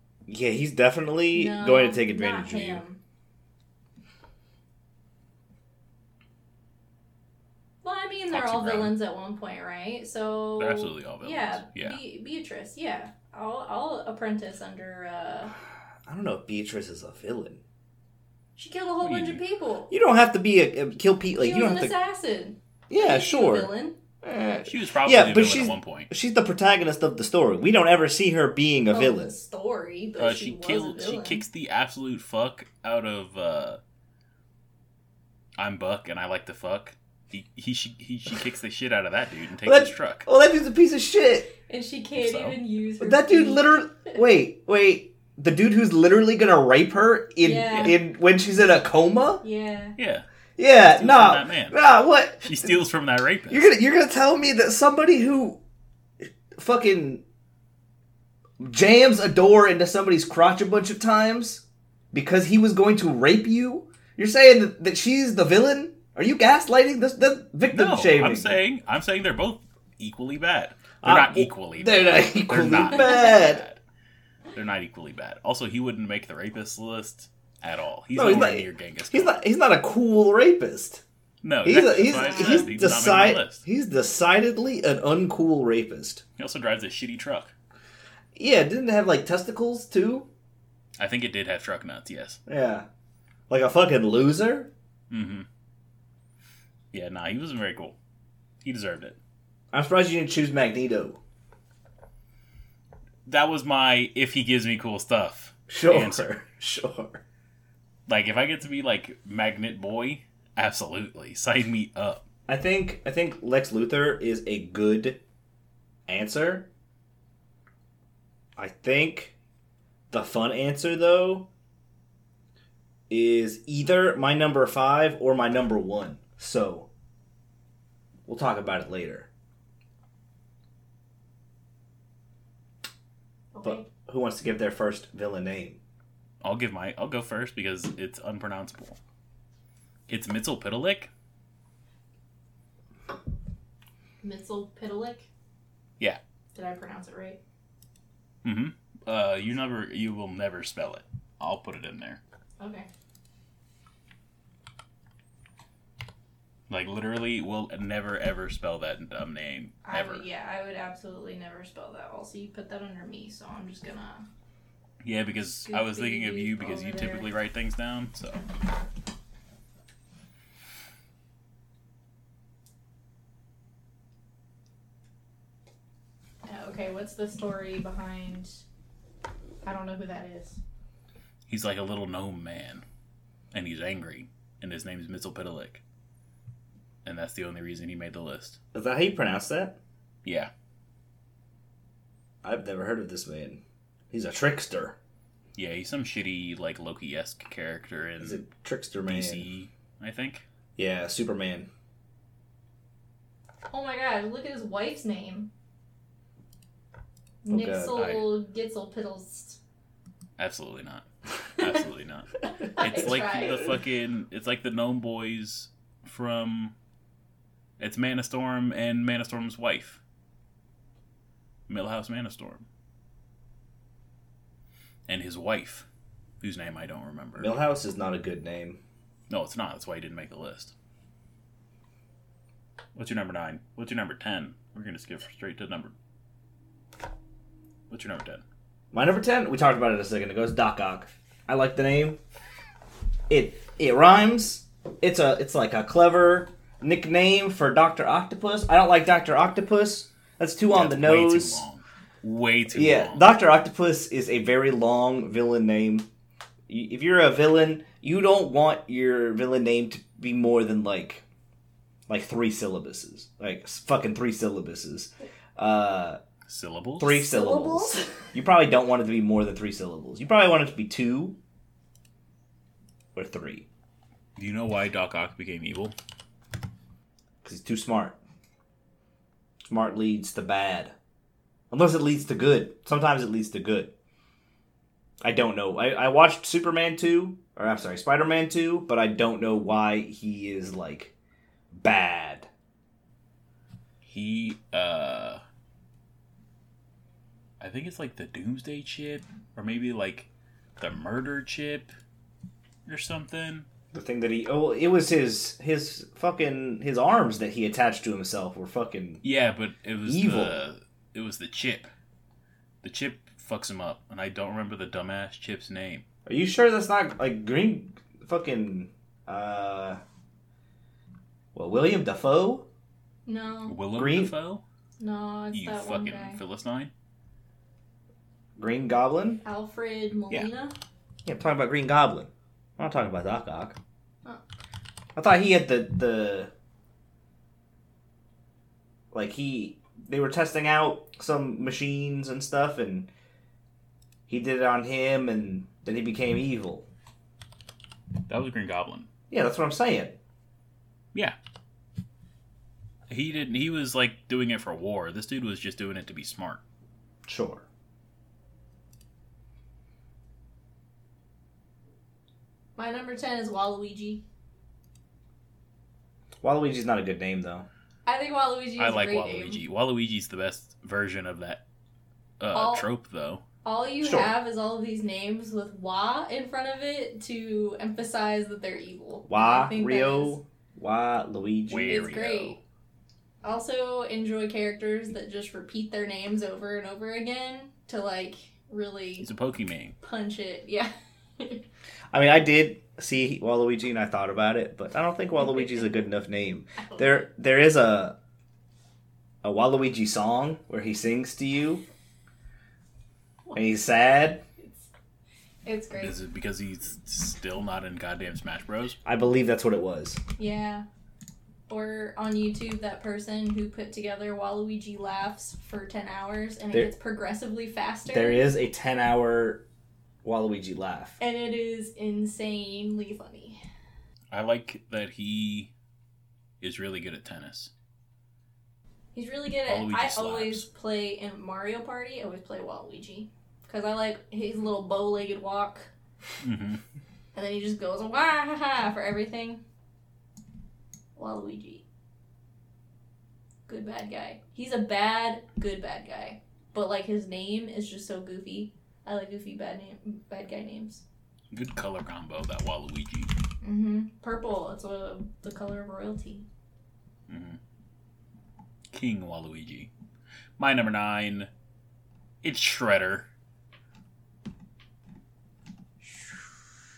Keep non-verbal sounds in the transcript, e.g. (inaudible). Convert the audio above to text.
Yeah, he's definitely no, going to take not advantage of you. him. Well, I mean, they're Foxy all Brown. villains at one point, right? So They're absolutely all villains. Yeah, Yeah. Be- Beatrice. Yeah, I'll I'll apprentice under. uh (sighs) I don't know if Beatrice is a villain. She killed a whole What do you bunch of people. You don't have to be a, a kill Pete. Like she you was don't an have to. assassin. Yeah, She's a sure. Villain. Eh, She was probably Yeah, a but villain she's- at one point. she's the protagonist of the story. We don't ever see her being a Well, villain. Story, but Uh, she, she was kills. A She villain. kicks the absolute fuck out of. Uh, I'm Buck, and I like to fuck. He he she, he she kicks the shit out of that dude and takes That- his truck. Oh, that dude's a piece of shit. and she can't So? even use. Her That dude feet. literally. Wait, wait. The dude who's literally gonna rape her in Yeah. in when she's in a coma. Yeah. Yeah, Yeah, steals nah, from that man. nah. What? she steals from that rapist. You're gonna you're gonna tell me that somebody who fucking jams a door into somebody's crotch a bunch of times because he was going to rape you? You're saying that, that she's the villain? Are you gaslighting this the victim no, shaming? I'm saying I'm saying they're both equally bad. They're Uh, not equally. they're (laughs) bad. not equally not bad. They're not equally bad. Also, he wouldn't make the rapist list at all. He's No, nowhere he's not- near Genghis. He's Khan. not he's not a cool rapist. No, He's a, exactly. he's That's why I he's, said he does not make the decide, list. he's decidedly an uncool rapist. He also drives a shitty truck. Yeah, didn't it have like testicles too? I think it did have truck nuts. Yes. Yeah. Like a fucking loser? Mm-hmm. Yeah, nah, he wasn't very cool. He deserved it. I'm surprised you didn't choose Magneto. That was my if he gives me cool stuff. Sure. Answer. (laughs) Sure. Like if I get to be like Magnet Boy, absolutely sign me up. I think I think Lex Luthor is a good answer. I think the fun answer though is either my number 5 or my number 1. So we'll talk about it later. Okay. Who wants to give their first villain name? I'll give my I'll go first because it's unpronounceable. It's Mitzel Pitalik. Mitzel Pitalik. Yeah. Did I pronounce it right? Mm-hmm. Uh, you never you will never spell it. I'll put it in there. Okay. Like literally, we'll never ever spell that dumb name I ever. would, yeah, I would absolutely never spell that. Also, you put that under me, so I'm just gonna. Yeah, because I was thinking of Goofy you because you over there. typically write things down. So Uh, okay, what's the story behind? I don't know who that is. he's like a little gnome man, and he's angry, and his name is Mitzel Pitalik, and that's the only reason he made the list. Is that how you pronounce that? Yeah, I've never heard of this man. He's a trickster. yeah, he's some shitty like Loki esque character in He's a trickster man. DC, I think. Yeah, Superman. (laughs) Oh my god! Look at his wife's name. Oh god, Nixel Gitzel Piddles. Absolutely not. Absolutely not. It's I like tried. the fucking. It's like the gnome boys from. It's Man of Storm and Man of Storm's wife. Millhouse Manastorm, and his wife, whose name I don't remember. Millhouse is not a good name. No, it's not. That's why he didn't make the list. What's your number nine? What's your number ten? We're gonna skip straight to number. What's your number ten? My number ten, we talked about it a second ago, is Doc Ock. I like the name. It it rhymes. It's a it's like a clever nickname for Doctor Octopus. I don't like Doctor Octopus. That's too on the That's way nose. Too long. Way too Yeah, long. Doctor Octopus is a very long villain name. Y- If you're a villain, you don't want your villain name to be more than like, like three syllabuses, like s- fucking three syllabuses, uh, Syllables. three syllables. You probably don't want it to be more than three syllables. You probably want it to be two or three Do you know why Doc Ock became evil? because he's too smart. Smart leads to bad, unless it leads to good. Sometimes it leads to good. I don't know. I, I watched Superman two, or I'm sorry, Spider Man two, but I don't know why he is like bad. He, uh, I think it's like the Doomsday Chip, or maybe like the Murder Chip, or something. The thing that he oh, it was his his fucking his arms that he attached to himself were fucking Yeah, but it was Evil. The, it was the chip. The chip fucks him up, and I don't remember the dumbass chip's name. Are you sure that's not like green fucking uh well William Defoe? No, Willem Green- Dafoe? no, it's You that one fucking guy. philistine. Green Goblin? Alfred Molina. Yeah, I'm talking about Green Goblin. I'm not talking about Doc Ock. Oh. I thought he had the the like he they were testing out some machines and stuff and he did it on him and then he became evil. That was Green Goblin. Yeah, that's what I'm saying. Yeah. He didn't. He was like doing it for war. This dude was just doing it to be smart. Sure. My number ten is Waluigi. Waluigi's not a good name though. I think Waluigi. Is I like a great name. Waluigi. Waluigi's the best version of that uh, All- trope, though. All you Sure. have is all of these names with "wa" in front of it to emphasize that they're evil. I Why think that is- Rio? Why Luigi? Wait. It's Wario. great. Also, enjoy characters that just repeat their names over and over again to like really He's a Pokemon. punch it. (laughs) Yeah. I mean, I did see Waluigi and I thought about it, but I don't think Waluigi's a good enough name. There, there is a a Waluigi song where he sings to you, and he's sad. It's, it's great. Is it because he's still not in goddamn Smash Bros? I believe that's what it was. Yeah. Or on YouTube, that person who put together Waluigi laughs for 10 hours and There- it gets progressively faster. There is a ten hour Waluigi laugh. And it is insanely funny. I like that he is really good at tennis. He's really good at Waluigi I slaps. always play in Mario Party, I always play Waluigi. Because I like his little bow legged walk. hmm And then he just goes wah ha ha for everything. Waluigi. Good bad guy. He's a bad, good bad guy. But like his name is just so goofy. I like goofy bad name bad guy names. Good color combo that Waluigi. Mm-hmm. Purple, it's a, the color of royalty. hmm King Waluigi. My number nine. It's Shredder.